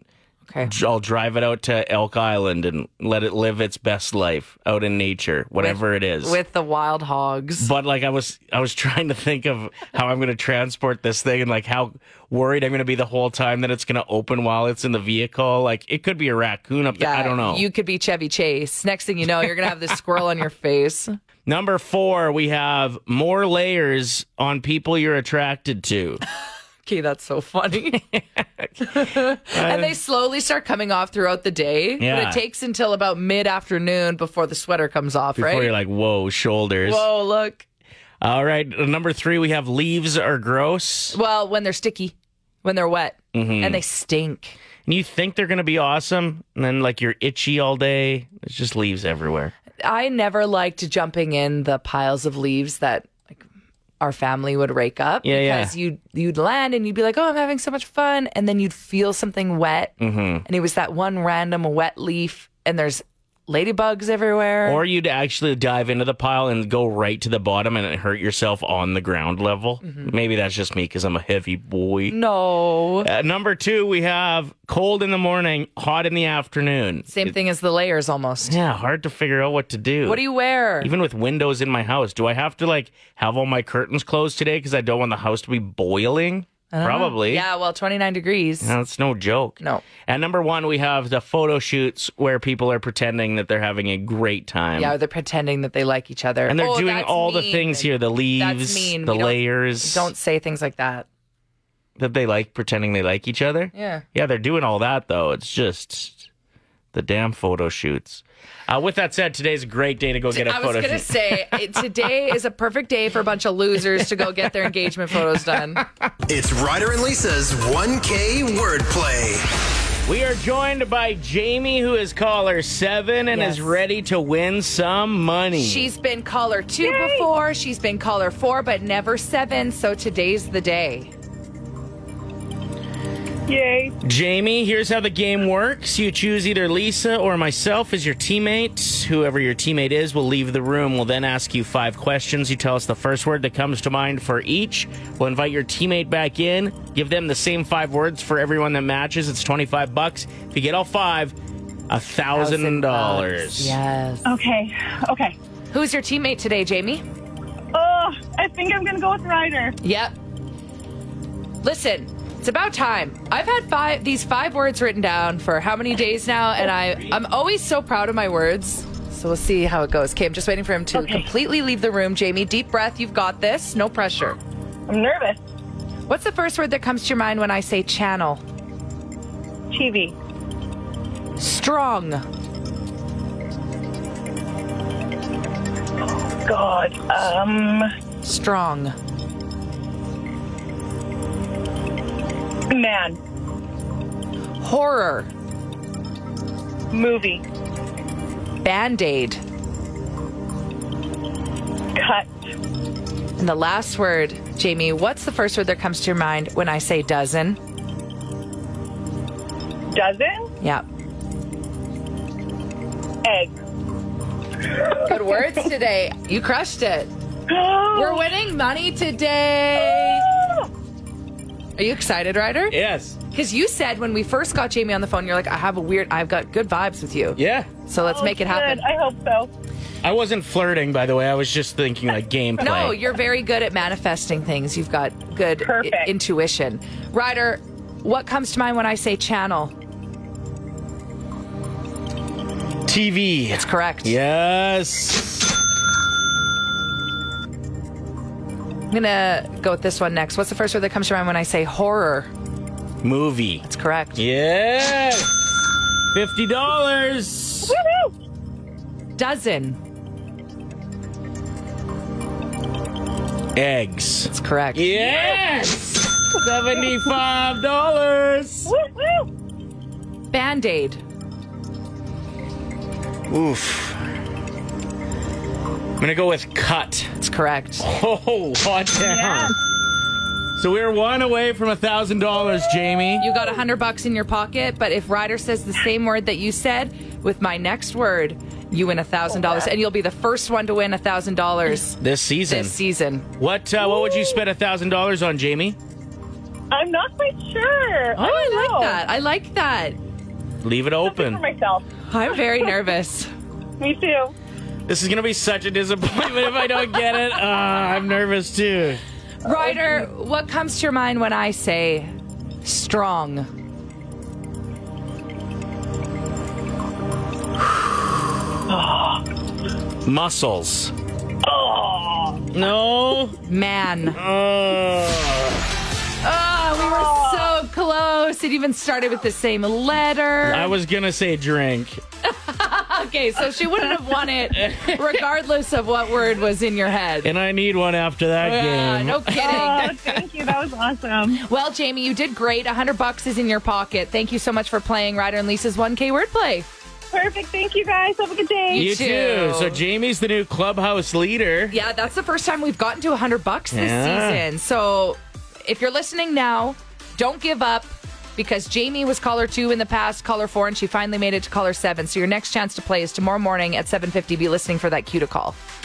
Okay. I'll drive it out to Elk Island and let it live its best life out in nature, whatever it is. With the wild hogs. but like I was I was trying to think of how I'm going to transport this thing and like how worried I'm going to be the whole time that it's going to open while it's in the vehicle. Like it could be a raccoon up there. I don't know. You could be Chevy Chase. Next thing you know, you're going to have this squirrel on your face. Number 4, we have more layers on people you're attracted to. Okay, that's so funny. and they slowly start coming off throughout the day. Yeah. But it takes until about mid afternoon before the sweater comes off, Before right? you're like, "Whoa, shoulders." Whoa, look. All right, number 3 we have leaves are gross. Well, when they're sticky, when they're wet, Mm-hmm. and they stink. And you think they're going to be awesome and then like you're itchy all day. It's just leaves everywhere. I never liked jumping in the piles of leaves that like our family would rake up Yeah, yeah. because you'd you'd land and you'd be like, "Oh, I'm having so much fun," and then you'd feel something wet, mm-hmm. and it was that one random wet leaf, and there's ladybugs everywhere. Or you'd actually dive into the pile and go right to the bottom and hurt yourself on the ground level. Mm-hmm. Maybe that's just me because I'm a heavy boy. no, Uh, number two, we have cold in the morning, hot in the afternoon. same thing as the layers almost. Yeah, hard to figure out what to do. What do you wear? Even with windows in my house, do I have to like have all my curtains closed today because I don't want the house to be boiling? Probably. Uh-huh. yeah, well, 29 degrees. That's no joke. No. At number one, we have the photo shoots where people are pretending that they're having a great time. Yeah, they're pretending that they like each other, And they're Oh, doing that's all the mean. things here the leaves, mean. the We don't- layers. Don't say things like that. that they like pretending they like each other. Yeah. Yeah, they're doing all that though. It's just the damn photo shoots. Uh, with that said, today's a great day to go get a I was photo gonna shoot. say it, today is a perfect day for a bunch of losers to go get their engagement photos done. It's Ryder and Lisa's 1K wordplay. we are joined by Jamie, who is caller seven and Yes. is ready to win some money. She's been caller two before. She's been caller four, but never seven. So today's the day. Yay. Jamie, here's how the game works. You choose either Lisa or myself as your teammate. Whoever your teammate is will leave the room. We'll then ask you five questions. You tell us the first word that comes to mind for each. We'll invite your teammate back in. Give them the same five words for everyone that matches. It's 25 bucks. If you get all five, a thousand dollars. Yes. Okay. Okay. Who's your teammate today, Jamie? Oh, I think I'm going to go with Ryder. Yep. Listen, it's about time. I've had five these five words written down for how many days now, and I I'm always so proud of my words. So we'll see how it goes. Okay, I'm just waiting for him to Okay. completely leave the room. Jamie, deep breath. You've got this. No pressure. I'm nervous. What's the first word that comes to your mind when I say channel? TV. Strong. God. Um, Strong. man. Horror. Movie. Band aid. Cut. And the last word, Jamie, what's the first word that comes to your mind when I say dozen? Dozen. Yep. Egg. Good words today. You crushed it. We're winning money today. Are you excited, Ryder? Yes. Because you said when we first got Jamie on the phone, you're like, I have a weird, I've got good vibes with you. Yeah. So let's make it happen. Oh, Good. I hope so. I wasn't flirting, by the way. I was just thinking like gameplay. No, you're very good at manifesting things. You've got good i- Perfect. intuition. Ryder, what comes to mind when I say channel? TV. It's correct. Yes. I'm going to go with this one next. What's the first word that comes to mind when I say horror? Movie. It's correct. Yes. Fifty dollars. Woohoo! Dozen. Eggs. It's correct. Yes. Seventy-five dollars. Woohoo! Band aid. Oof. I'm gonna go with cut. It's correct. Oh, hot damn. So we're one away from a thousand dollars, Jamie. You got a hundred bucks in your pocket, but if Ryder says the same word that you said with my next word, you win a thousand dollars, and you'll be the first one to win a thousand dollars this season. this season. What uh, what would you spend a thousand dollars on, Jamie? I'm not quite sure. Oh, I like that. I like that. Leave it For open. myself. I'm very nervous. Me too. This is gonna be such a disappointment if I don't get it. Uh, I'm nervous too. Ryder, what comes to your mind when I say strong? Muscles. Oh no. Man. Uh, Oh, we were so close. It even started with the same letter. I was gonna say drink. Okay, so she wouldn't have won it regardless of what word was in your head. And I need one after that Yeah, game. no kidding. Oh, thank you. That was awesome. Well, Jamie, you did great. 100 bucks is in your pocket. Thank you so much for playing Ryder and Lisa's 1K wordplay. Perfect. Thank you guys. Have a good day. You too. too. So Jamie's the new clubhouse leader. Yeah, that's the first time we've gotten to 100 bucks this Yeah. season. So, if you're listening now, don't give up because Jamie was caller 2 in the past, caller 4 and she finally made it to caller 7. So, your next chance to play is tomorrow morning at 7:50. Be listening for that cue to call.